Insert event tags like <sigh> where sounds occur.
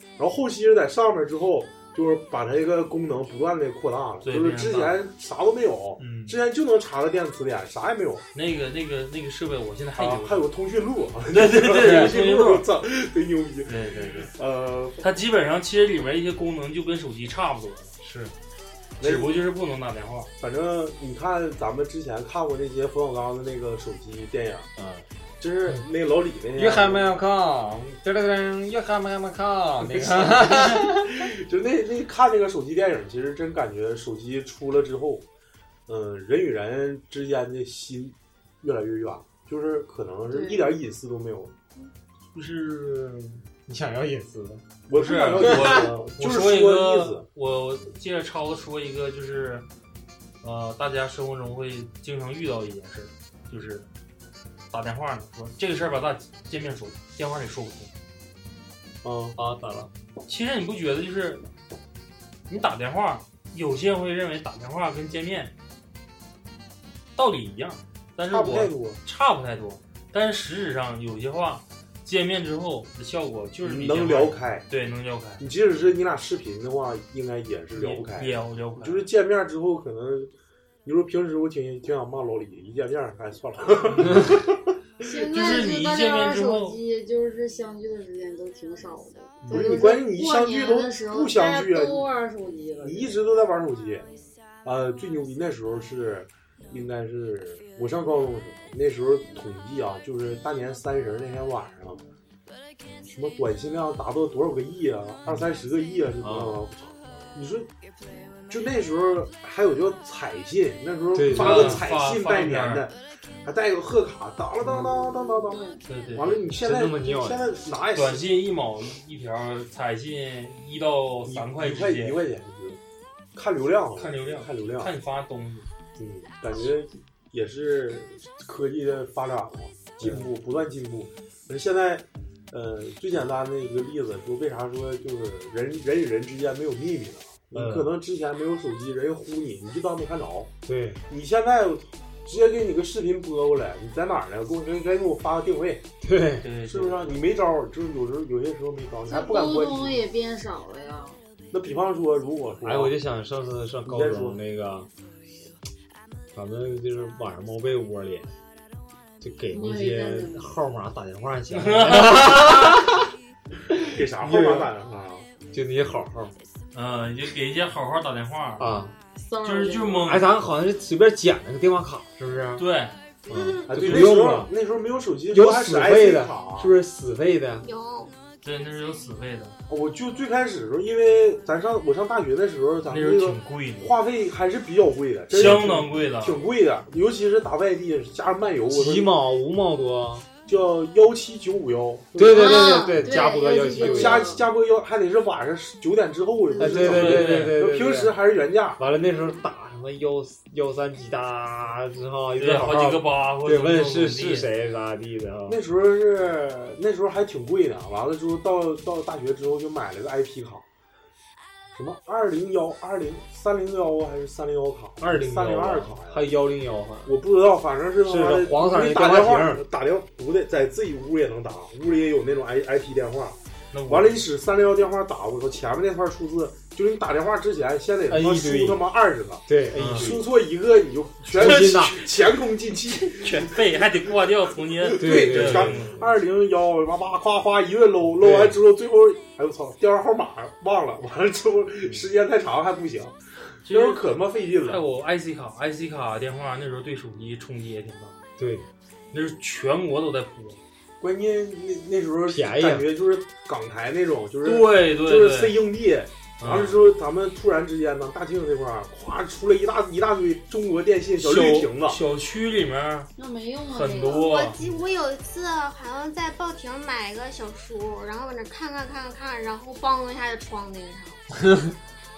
然后后期是在上面之后。就是把它这个功能不断的扩大了，对就是之变大嗯了前啥都没有，之前就能查个电子词典，啥也没有。那个那个那个设备，我现在还有啊，呢。还有通讯录，对对 <laughs> 对有通通讯讯录录，操，贼牛逼。对对对，呃，它基本上其实里面一些功能就跟手机差不多，是，那只不过就是不能打电话。反正你看咱们之前看过那些冯小刚的那个手机电影，嗯，就是那个老李那约翰样，麦克康，噔噔噔，约翰麦克康，那 <laughs> 个。就那那看那个手机电影，其实真感觉手机出了之后，嗯、人与人之间的心越来越远，就是可能是对一点隐私都没有。就是你想要隐私吗？我不是不想要隐私我，就我是说一说意思个，我接着超子说一个，就是呃，大家生活中会经常遇到一件事儿，就是打电话呢，说这个事儿吧，咱见面说，电话里说不通。嗯啊，咋了？其实你不觉得就是你打电话，有些人会认为打电话跟见面道理一样，但是差不太我多差不太多，但是实质上有些话见面之后的效果就是比能电话聊开对，能聊开。你即使是你俩视频的话，应该也是聊不开，也也聊不开就是见面之后，可能你说平时我挺挺想骂老李，一见面哎算了。现就在是你一大见家面玩之手后嗯机就是相聚的时间都挺少的，不就是你关键你过相聚年都的时候不相聚大啊家都玩手机了你，一直都在玩手机。呃，最牛逼那时候是，应该是我上高中的时候，那时候统计啊，就是大年三十那天晚上，什么短信量达到多少个亿啊，二三十个亿啊，是多少啊？你说，就那时候还有叫彩信，那时候对发个发彩发信发拜片年的儿，还带个贺卡，当啷当啷当啷当。对对，完了你现在真他妈你有现在哪也短信一毛一条，彩信一到三块一之块间，一块钱，看流量，看流量，看流量，看你发的东西。嗯，感觉也是科技的发展嘛，进步不断进步。而现在，呃，最简单的一个例子，说为啥说就是人人与人之间没有秘密了？你嗯可能之前没有手机，人呼你，你就当没看着。对，你现在直接给你个视频拨过来，你在哪儿呢？给我赶紧给我发个定位。对对是不是啊？你没招儿，就是有时候有些时候没招儿，你还不敢沟关通机。也变少了呀。那比方说，如果说啊，哎，我就想上次上高你先说中那个，咱们就是晚上猫被窝里，就给那些号码打电 <laughs> 话响，给啥号码打电话啊？就那些好号嗯，你就给人家好好打电话。啊，就是就蒙哎，咱好像是随便捡了个电话卡，是不是？对，嗯，啊，就对，不那时用候了，那时候没有手机，有还使死费 IC 的卡，啊是不是死费的？有，对，那是有死费的，我就最开始的时候，因为咱上我上大学的时候，咱那时候们这个挺啊贵的，话费还是比较贵的，真是相当贵的。挺贵的，尤其是打外地加上漫游，我几说毛五毛多？叫幺七九五幺，对对啊对对对加不到幺七17951加加过幺还得是晚上九点之后的，哎，对对对对对对，平时还是原价。完了那时候打什么幺幺三几哒之后，一对，顿好好几个八或对者问怎么是怎么地是谁咋地的啊？那时候是那时候还挺贵的，完了之后到到大学之后就买了个 IP 卡，什么二零幺、二零三零幺啊还是三零幺卡，二零三零二卡呀还有幺零幺哈，我不知道，反正是他妈是的是黄色那你打电电话话亭打电话不对，在自己屋也能打，屋里也有那种 I I P 电话。那我完了，你使三零幺电话打，我操，前面那串数字，就是你打电话之前，先得他妈摁一输堆他妈二十个，对，嗯哎输错一个你就全重新打前空尽弃。 <laughs> 全费还得挂掉重新。对对，对全二零幺哇哇夸夸一顿搂搂完之后，最后哎我操，电话号码忘了，完了之后时间太长还不行，其实可他妈费劲了。哎，我 IC 卡 IC 卡电话那时候对手机冲击也挺大，对，那是全国都在铺。关键那那时候便宜感觉就是港台那种，就是对对就是对嗯塞硬币。然后之后咱们突然之间呢，大庆这块儿咵出来一大一大堆中国电信小绿瓶子，小区里面那没用啊很多哦我记我有一次好像在报亭买个小书，然后往那看看看看看，然后梆一下就撞那个上。